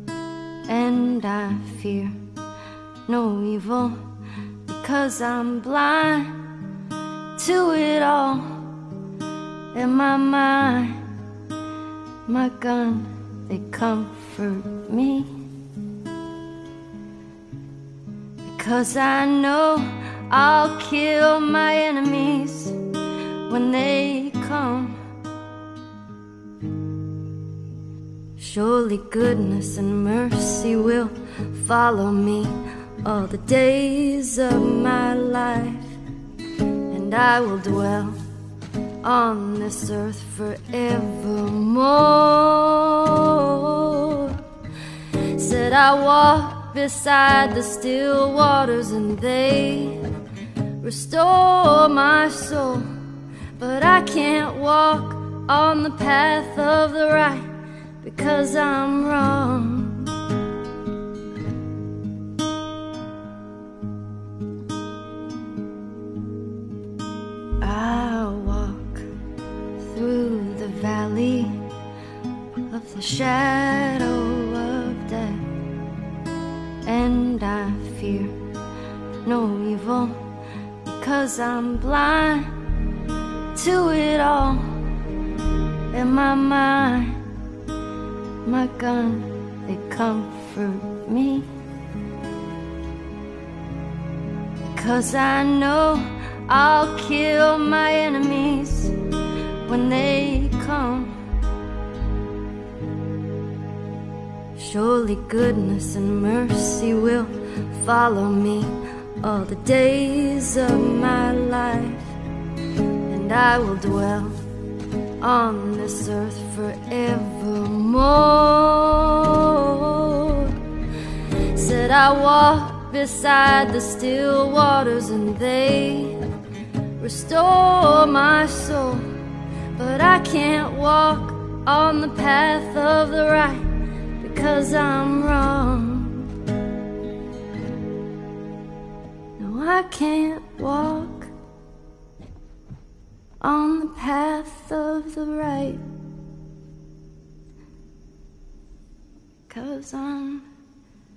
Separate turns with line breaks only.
and I fear no evil because I'm blind to it all. In my mind, my gun, they comfort me because I know I'll kill my enemies when they come. Surely goodness and mercy will follow me all the days of my life, and I will dwell on this earth forevermore. Said I walk beside the still waters and they restore my soul. But I can't walk on the path of the right because I'm wrong. I walk through the valley of the shadow of death, and I fear no evil because I'm blind to it all. In my mind, my gun, they comfort me. Because I know I'll kill my enemies when they come. Surely goodness and mercy will follow me all the days of my life, and I will dwell on this earth forevermore. Said I walk beside the still waters, and they restore my soul, but I can't walk on the path of the right because I'm wrong. No, I can't walk on the path of the right. Cause I'm